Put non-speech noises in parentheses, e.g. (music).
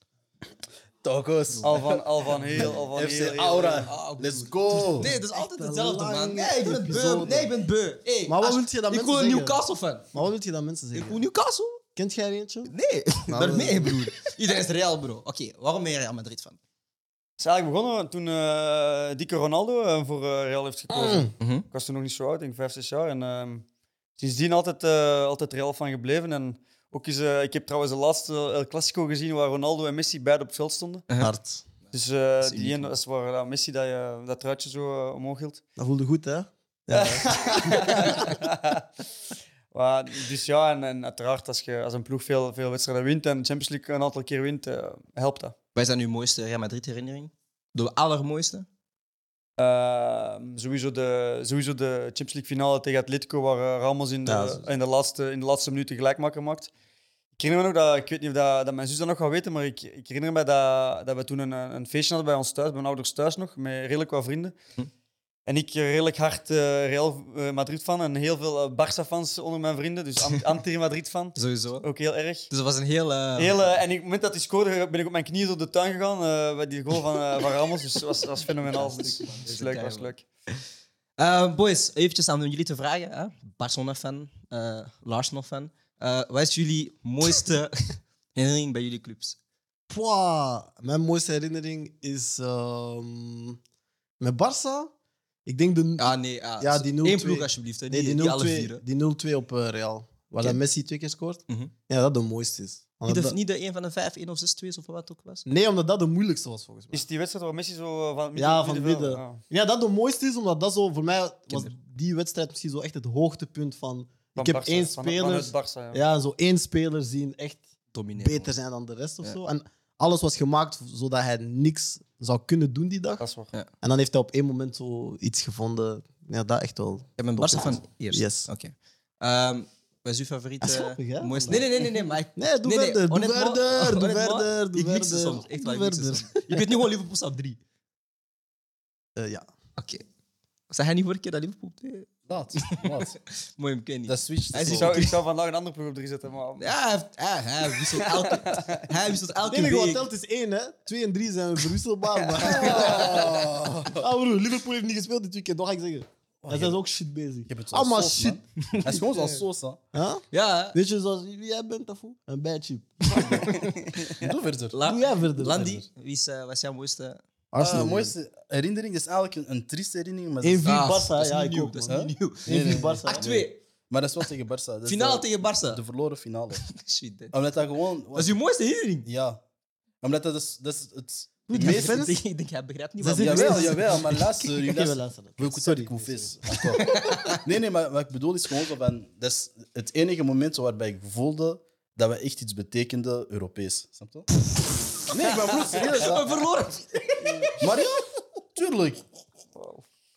Tacos. Al van, al van heel, al van heel, heel, FC heel, Aura. Ah, Let's go. Nee, dat is altijd een hetzelfde, man. lange Nee, ik ben beu. episode. Nee, ik ben beu. Hey, Maar wat als- wil je dat Ik mensen wil een zeggen? Newcastle-fan. Maar wat wil je dat mensen Ik zeggen? wil Newcastle? Kent jij er eentje? Nee, (laughs) Maar daarmee, broer. Iedereen is Real, bro. Oké, waarom ben je Real Madrid-fan? Het is eigenlijk begonnen toen eh Dikke Ronaldo eh, voor eh, Real heeft gekozen. Mhm. Ik was toen nog niet zo oud, denk ik 5, 6 jaar. En ehm, sindsdien altijd, eh, altijd Real van gebleven. En ook eens, eh, ik heb trouwens de laatste El Clasico gezien waar Ronaldo en Messi beide op het veld stonden. Hard. Dus eh, is uniek, die ene was waar eh, Messi dat, eh, dat truitje zo eh, omhoog hield. Dat voelde goed, hè? Ja. Maar, dus ja, en, en uiteraard als, je, als een ploeg veel, veel wedstrijden wint en de Champions League een aantal keer wint, eh, helpt dat. Wij zijn uw mooiste Real Madrid-herinnering. De allermooiste. Eh, sowieso, de, sowieso de Champions League finale tegen Atletico, waar eh, Ramos in de, Ja, zo- in de laatste, in de laatste minuut de gelijkmaker maakt. Ik herinner me nog, dat, ik weet niet of dat, dat mijn zus dat nog gaat weten, maar ik, ik herinner me dat, dat we toen een, een feestje hadden bij ons thuis, bij mijn ouders thuis nog, met redelijk wat vrienden. En ik eh, redelijk hard eh, Real eh, Madrid van en heel veel Barça-fans onder mijn vrienden, dus an- anti-Madrid van. Sowieso. Ook heel erg. Dus dat was een heel... eh, Heel, eh, en ik, op het moment dat hij scoorde, ben ik op mijn knieën door de tuin gegaan eh, bij die goal van, eh, van Ramos. Dus dat was, dat was fenomenaal. Dus, was leuk, was leuk. Eh, boys, eventjes aan jullie te vragen. Hè? Barcelona-fan, eh Larsenal-fan. Eh, wat is jullie (laughs) mooiste herinnering bij jullie clubs? Pwa, mijn mooiste herinnering is ehm, met Barça. Ik denk de, Ah, nee. Ah, Ja, zo- die Eén 0-2. ploeg, alsjeblieft. Hè? nee, die, die, die alle vier. hè. 0-2, die 0-2 op eh, Real. Waar Oké. dat Messi twee keer scoort. Mhm. Ja, dat de mooiste is. Niet Omdat de, dat- niet de 1 van de 5, 1 of 6, 2 of wat het ook was. Nee, omdat dat de moeilijkste was volgens mij. Is die wedstrijd waar Messi zo eh, van het Ja, van het middenveld- midden. ah. Ja, dat de mooiste is, omdat dat zo voor mij was Kinder. die wedstrijd misschien zo echt het hoogtepunt van. Van ik heb Barca, één van- speler. vanuit Barca, ja. Ja, zo één speler zien echt Domineren. beter zijn dan de rest of Ja. zo. En alles was gemaakt zodat hij niks zou kunnen doen die dag. Dat is waar. En dan heeft hij op één moment zo iets gevonden. Ja, dat echt wel. Ik ben Barca van eerst. Yes. Oké. Ehm, wat is uw favoriete... Dat is grappig, hè? mooiste... Nee, nee, nee, nee, nee, maar ik- Nee, doe Nee, nee, verder, doe honnêtement- (laughs) verder, doe honnêtement, verder, doe ik mix ze verder. soms. Echt waar, ik Doe mix ze verder. soms. Ik weet nu gewoon Liverpool staat op 3. Eh, ja. Oké. Zeg hij niet vorige keer dat Liverpool op 2? Laat, laat. Mooi, ik weet niet. Dat switch. Hij is Ik zo- zou, ik zou vandaag een ander ploeg op drie zetten, maar... Ja, hij, heeft- hij, hij wisselt elke, (laughs) hij wisselt Het elke enige wat week. telt is één, hè? Twee en drie zijn verwisselbaar. Maar... Ah, broer, Liverpool heeft niet gespeeld dit weekend, dat ga ik zeggen. Daar zijn ze ook shit bezig. hebt het zoals Allemaal Sosa, shit. Hij is gewoon zoals Sosa. Huh? Ja, Weet je, zoals wie jij bent, Tafu? Een bad chip. Doe verder. La- Ah, Doe jij verder. Landy, wie is, eh, wat is jouw mooiste? Eh, Arsenal. mooiste herinnering, dat is eigenlijk een, een trieste herinnering, maar dat, 1-4 is, Ah, Barca, dat is ja, niet ik nieuw. ook, Dat is man. niet nieuw. 1-4 Barça. 8-2, maar dat is wel tegen Barça. Dat is finale eh, de- tegen De Barça. verloren finale. (laughs) Shit, hè. Omdat dat gewoon... dat is uw mooiste herinnering. Ja. Omdat dat is, dat is het Doe die meest... fans? Ik denk, hij begrijpt niet Dat wat zit- Jawel, jawel, maar luister. jullie Ik heb wel luisteren. luisteren. We écouter des confesses. Encore. (laughs) Nee, nee, maar wat ik bedoel is gewoon zo van... Dat is het enige moment waarbij ik voelde dat we echt iets betekenden Europees. Snap je? Nee, ik ben bloed (laughs) serieus. We verloren. Maar ja, tuurlijk.